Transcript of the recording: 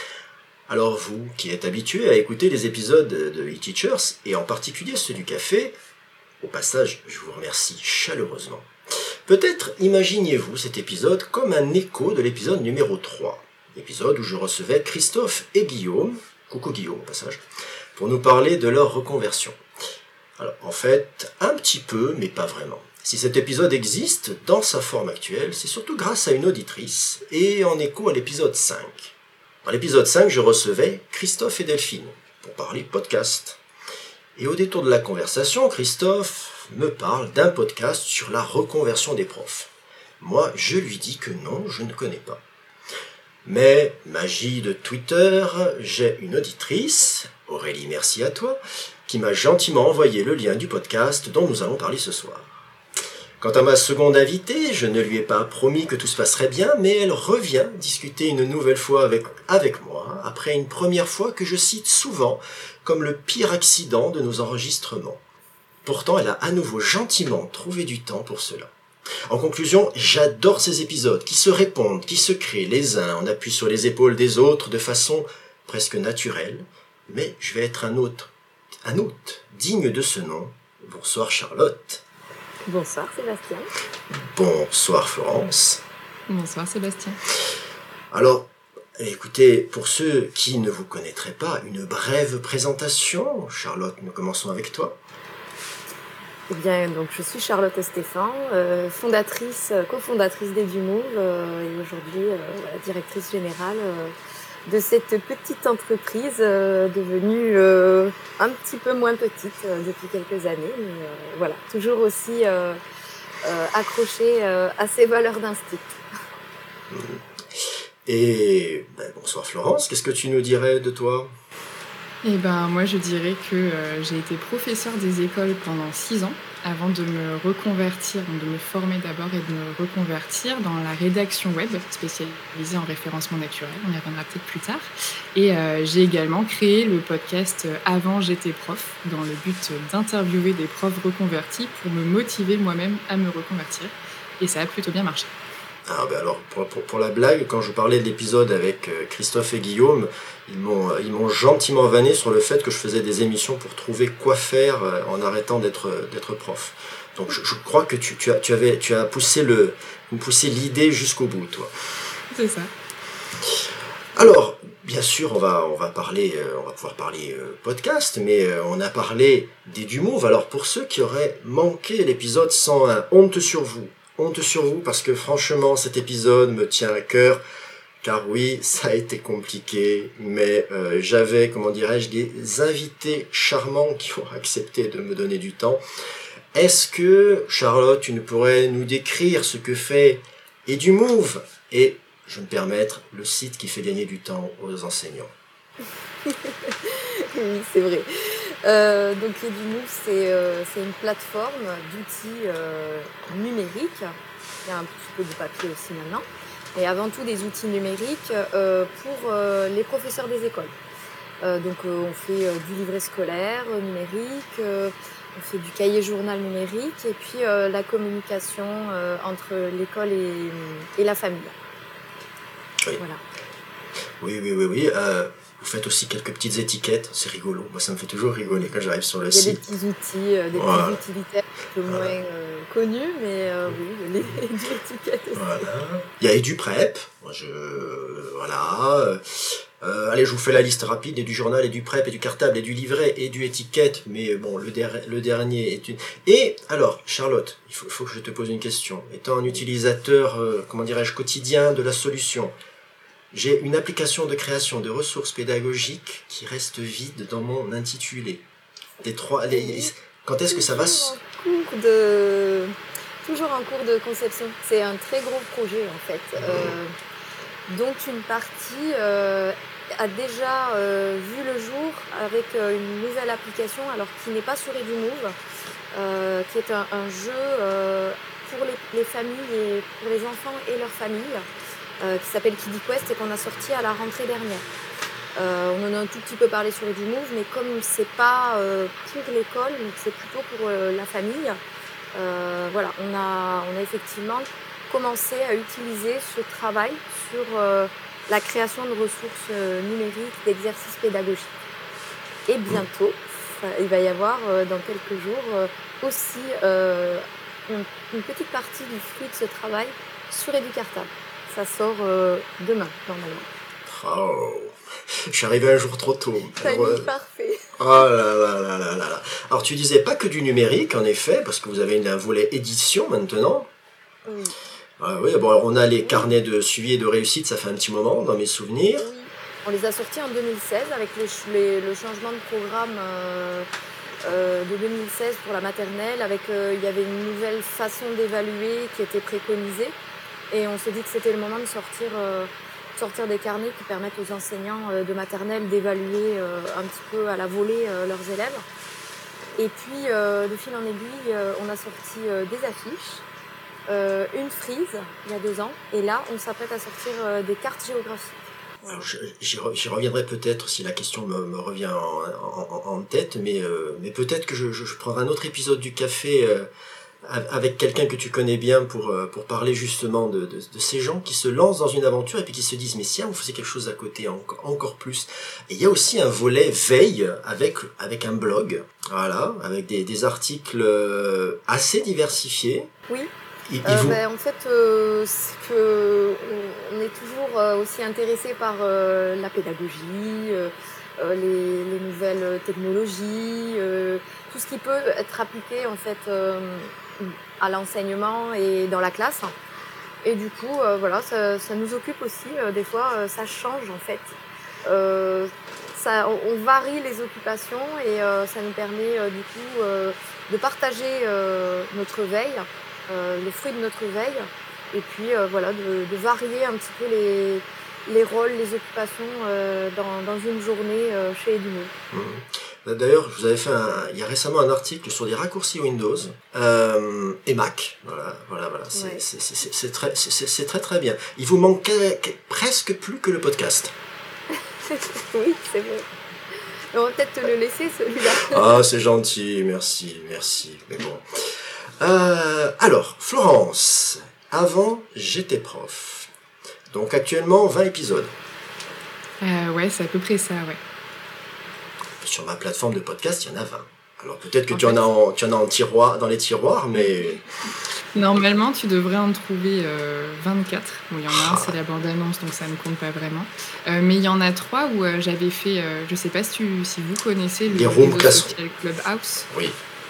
Alors vous, qui êtes habitué à écouter les épisodes de e-teachers, et en particulier ceux du Café, au passage, je vous remercie chaleureusement. Peut-être imaginiez-vous cet épisode comme un écho de l'épisode numéro 3, épisode où je recevais Christophe et Guillaume, coucou Guillaume au passage, pour nous parler de leur reconversion. Alors, en fait, un petit peu, mais pas vraiment. Si cet épisode existe dans sa forme actuelle, c'est surtout grâce à une auditrice et en écho à l'épisode 5. Dans l'épisode 5, je recevais Christophe et Delphine pour parler podcast. Et au détour de la conversation, Christophe me parle d'un podcast sur la reconversion des profs. Moi, je lui dis que non, je ne connais pas. Mais, magie de Twitter, j'ai une auditrice, Aurélie, merci à toi, qui m'a gentiment envoyé le lien du podcast dont nous allons parler ce soir. Quant à ma seconde invitée, je ne lui ai pas promis que tout se passerait bien, mais elle revient discuter une nouvelle fois avec, avec moi, après une première fois que je cite souvent comme le pire accident de nos enregistrements. Pourtant, elle a à nouveau gentiment trouvé du temps pour cela. En conclusion, j'adore ces épisodes qui se répondent, qui se créent les uns en appui sur les épaules des autres de façon presque naturelle, mais je vais être un autre, un hôte digne de ce nom. Bonsoir Charlotte. Bonsoir Sébastien. Bonsoir Florence. Bonsoir Sébastien. Alors, écoutez, pour ceux qui ne vous connaîtraient pas, une brève présentation. Charlotte, nous commençons avec toi. Eh bien, donc je suis Charlotte Stéphane, euh, fondatrice, cofondatrice des euh, et aujourd'hui euh, directrice générale de cette petite entreprise euh, devenue euh, un petit peu moins petite euh, depuis quelques années, mais voilà, toujours aussi accrochée à ses valeurs d'instinct. Et ben, bonsoir Florence, qu'est-ce que tu nous dirais de toi? Eh ben moi je dirais que j'ai été professeur des écoles pendant six ans avant de me reconvertir, de me former d'abord et de me reconvertir dans la rédaction web spécialisée en référencement naturel. On y reviendra peut-être plus tard. Et euh, j'ai également créé le podcast Avant j'étais prof dans le but d'interviewer des profs reconvertis pour me motiver moi-même à me reconvertir. Et ça a plutôt bien marché. Ah ben alors, pour, pour, la blague, quand je parlais de l'épisode avec euh, Christophe et Guillaume, ils m'ont, euh, ils m'ont gentiment vanné sur le fait que je faisais des émissions pour trouver quoi faire euh, en arrêtant d'être, d'être prof. Donc je, crois que tu, tu, as, tu, avais, tu as poussé, le, poussé l'idée jusqu'au bout, toi. C'est ça. Alors, bien sûr, on va, on va, parler, on va pouvoir parler podcast, mais on a parlé des Dumouves. Alors pour ceux qui auraient manqué l'épisode 101, honte sur vous, honte sur vous parce que franchement cet épisode me tient à cœur car oui, ça a été compliqué, mais euh, j'avais, comment dirais-je, des invités charmants qui ont accepté de me donner du temps. Est-ce que, Charlotte, tu ne pourrais nous décrire ce que fait EduMove et, je me permettre, le site qui fait gagner du temps aux enseignants? C'est vrai. Euh, donc EduMove, euh, c'est une plateforme d'outils euh, numériques. Il y a un petit peu de papier aussi maintenant. Et avant tout des outils numériques euh, pour les professeurs des écoles. donc on fait du livret scolaire numérique, on fait du cahier journal numérique et puis la communication entre l'école et, et, la famille. Oui. Voilà. Oui, oui, oui, oui. Vous faites aussi quelques petites étiquettes, c'est rigolo. Moi, ça me fait toujours rigoler quand j'arrive sur le site. Il y a des petits outils, euh, des petits utilitaires un peu moins euh, connus, mais euh, oui, les, étiquettes aussi. Voilà. Il y a EduPrep. Moi, je, voilà. allez, je vous fais la liste rapide et du journal, et du prep, et du cartable, et du livret, et du étiquette. Mais bon, le, le dernier est une. Et alors, Charlotte, il faut, faut, que je te pose une question. Étant un utilisateur, comment dirais-je, quotidien de la solution, j'ai une application de création de ressources pédagogiques qui reste vide dans mon intitulé. Des trois, quand est-ce que ça va se... cours de... Toujours en cours de conception. C'est un très gros projet en fait. Mmh. Euh, dont une partie euh, a déjà euh, vu le jour avec une nouvelle application, alors qui n'est pas sur EduMove, qui est un, jeu pour les, les, familles et pour les enfants et leurs familles. Euh, qui s'appelle Kiddy Quest et qu'on a sorti à la rentrée dernière. Euh, on en a un tout petit peu parlé sur EduMove, mais comme c'est pas euh, pour l'école, c'est plutôt pour la famille, voilà, on a, effectivement commencer à utiliser ce travail sur la création de ressources numériques, d'exercices pédagogiques. Et bientôt, il va y avoir dans quelques jours aussi une, petite partie du fruit de ce travail sur Educartable. Ça sort demain, normalement. Oh, je suis arrivé un jour trop tôt. Timing parfait. Oh là là là là là Alors tu disais pas que du numérique en effet, parce que vous avez un volet édition maintenant. Oui. Ah oui, bon, on a les carnets de suivi et de réussite, ça fait un petit moment dans mes souvenirs. Oui. On les a sortis en 2016 avec le changement de programme euh, euh, de 2016 pour la maternelle. Avec, euh, il y avait une nouvelle façon d'évaluer qui était préconisée. Et on s'est dit que c'était le moment de sortir sortir des carnets qui permettent aux enseignants euh, de maternelle d'évaluer euh, un petit peu à la volée euh, leurs élèves. Et puis, de fil en aiguille, on a sorti des affiches, une frise il y a deux ans, et là, on s'apprête à sortir des cartes géographiques. J'y reviendrai peut-être si la question me, revient en, tête, mais, mais peut-être que je, je, prendrai un autre épisode du café avec quelqu'un que tu connais bien pour, euh, pour parler justement de, de, de, ces gens qui se lancent dans une aventure et puis qui se disent mais si on faisait quelque chose à côté encore, encore plus. Et il y a aussi un volet veille avec, avec un blog, voilà, avec des, des articles euh, assez diversifiés. Oui. euh, ben, en fait, euh, que on est toujours aussi intéressé par la pédagogie, les, les, nouvelles technologies, tout ce qui peut être appliqué en fait à l'enseignement et dans la classe. Et du coup, euh, voilà, ça, nous occupe aussi. Euh, des fois, euh, ça change en fait. On, varie les occupations et ça nous permet du coup de partager notre veille, le fruit de notre veille, et puis voilà, de, varier un petit peu les, les rôles, les occupations dans, dans, une journée chez Edumo. Bah, d'ailleurs, je vous avais fait il y a récemment un article sur les raccourcis Windows euh, et Mac. Voilà, voilà, voilà. C'est très, c'est très très bien. Il vous manque presque plus que le podcast. oui, c'est vrai. On va peut-être te le laisser celui-là. ah, c'est gentil, merci, merci. Mais bon. Euh, alors, Florence, avant j'étais prof. Donc actuellement 20 épisodes. Euh, ouais, c'est à peu près ça, ouais sur ma plateforme de podcast, il y en a 20. Alors peut-être que tu, en as en, tu en as en tiroir, dans les tiroirs, mais... Normalement, tu devrais en trouver 24. Euh, bon, il y en a un, c'est la bande-annonce, donc ça ne compte pas vraiment. Euh, mais il y en a trois où euh, j'avais fait, je ne sais pas si, tu, si vous connaissez le social Clubhouse. Oui.